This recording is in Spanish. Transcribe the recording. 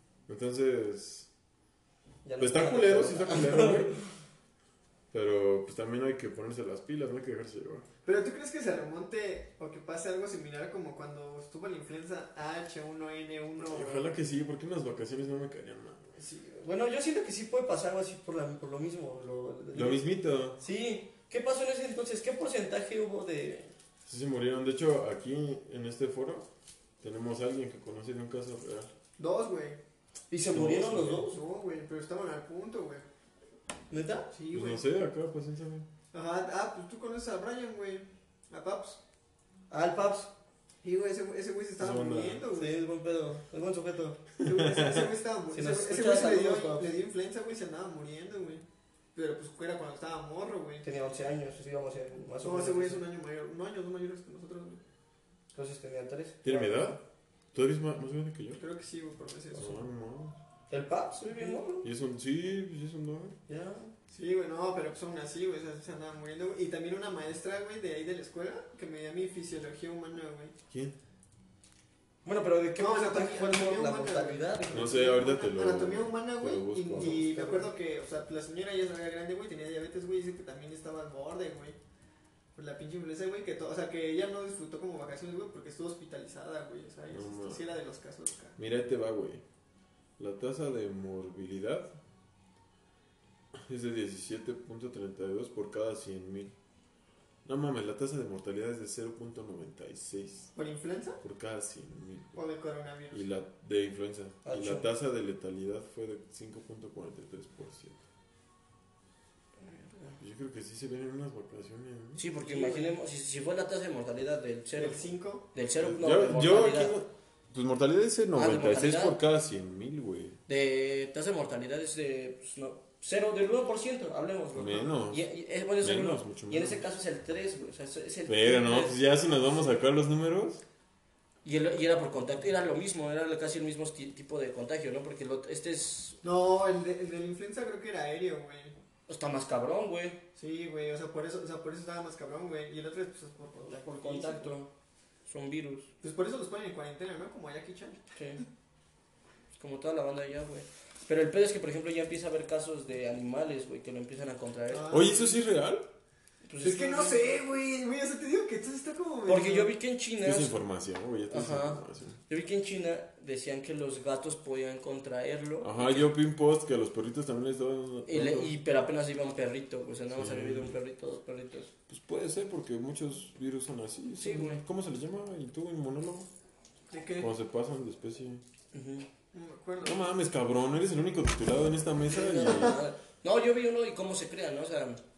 Entonces, Ya pues está está culero, sí está culero, güey. Pero pues también hay que ponerse las pilas, no hay que dejarse llevar. Pero tú crees que se remonte o que pase algo similar como cuando estuvo la influenza H1N1. Y güey? Ojalá que sí, porque unas vacaciones no me caerían mal. güey. Sí, Bueno, yo siento que sí puede pasar algo así por, la- por lo mismo. lo- Lo mismito, Sí, ¿qué pasó en ese entonces? ¿Qué porcentaje hubo de...? sí se murieron. De hecho, aquí en este foro tenemos a alguien que conoce de un caso real. Dos, güey. ¿Y se Dos, murieron los güey. dos? No, güey, pero estaban al punto, güey. ¿Neta? Sí, Pues güey. no sé, acá pues quién sabe. Ajá, ah, pues tú conoces a Brian, güey. A Paps. Ah, el Paps. Sí, güey, ese güey ese güey se estaba Es buena. muriendo, Sí, güey. es buen pedo, es buen sujeto. Ese güey ese- ese güey estaba mu- Si ese nos güey- ese escuchas, güey se le saludos, dio, Paps. le dio influenza, güey, se andaba muriendo, güey. Pero pues era cuando estaba morro, güey. Tenía 11 años, sí, vamos a ser más o No, menos. ese güey es un año mayor, un año, dos mayores que nosotros, güey. Entonces tenía 3. ¿Tiene mi edad? ¿Tú eres más, más grande que yo? Creo que sí, güey, por decir eso. No, no. ¿El Paps? Muy bien, ¿no? Y es un sí, pues es un no. Ya. Sí, güey, no, pero pues aún así, güey, o sea, se andaban muriendo. güey. Y también una maestra, güey, de ahí de la escuela, que me dio mi fisiología humana, güey. ¿Quién? Bueno, pero ¿de qué No, porcentaje anatomía- fue anatomía la humana, mortalidad? No sé, ahorita te lo. Anatomía humana, te güey. lo busco. Y, y me acuerdo que, o sea, la señora ya sabía grande, güey, tenía diabetes, güey, dice que también estaba al borde, güey. Por la pinche influenza, güey, que todo, o sea, que ella no disfrutó como vacaciones, güey, porque estuvo hospitalizada, güey, o sea, No ella mames. sí era de los casos, acá. Mira, ahí te va, güey. La tasa de morbilidad es de 17.32 por cada 100.000. No mames, la tasa de mortalidad es de 0.96 ¿Por influenza por cada 100.000. o de Y coronavirus? la de influenza. Ah, Y la chum. tasa de letalidad fue de 5.43%. Yo creo que sí se vienen unas vacaciones. ¿no? Sí, porque Sí, imaginemos, si, si fue la tasa de mortalidad del 0, ¿El 5? del 0, no, de yo, yo mortalidad, Ah, aquí. no- Pues mortalidad es de 96 mortalidad. por cada 100.000, güey. de tasa de mortalidad es de, pues, no, 0, del 1%, hablemos, güey. Menos. Y, y- es, bueno, es el Menos, uno. mucho Y en menos. ese caso es el 3, güey, o sea, es, es el Pero no, triple. pues ya si nos vamos a sacar los números. Y, el- y era por contacto, era lo mismo, era casi el mismo ti- tipo de contagio, ¿no? Porque el otro- este es. No, el de, el de la influenza creo que era aéreo, güey. O pues está más cabrón, güey. Sí, güey, o sea, por eso, o sea, por eso estaba más cabrón, güey. Y el otro es pues, por, por, Por contacto. Son virus. Pues por eso los ponen en cuarentena, ¿no? Como a Jackie Chan. Sí. Como toda la banda ya, güey. Pero el pedo es que, por ejemplo, ya empieza a haber casos de animales, güey, que lo empiezan a contraer. Ah. Oye, ¿eso sí es real? Pues es que no sé, güey. Güey, o sea, te digo que esto está como. medio- Porque yo vi que en China, Es información, güey, ya tienes Ajá. información. yo vi que en China decían que los gatos podían contraerlo. Ajá, yo vi un post que a los perritos también les daban... Y, le- y- pero apenas iba un perrito, pues nada más Sí. había ido un perrito, dos perritos. Pues puede ser, porque muchos virus son así. Sí, son- güey. ¿Cómo se les llama? ¿Y tú, inmunólogo? ¿De qué? Pues, Cuando se pasan de especie. Ujú. No me acuerdo. No mames, cabrón, eres el único titulado en esta mesa y... No, yo vi uno y cómo se crean, ¿no? O sea,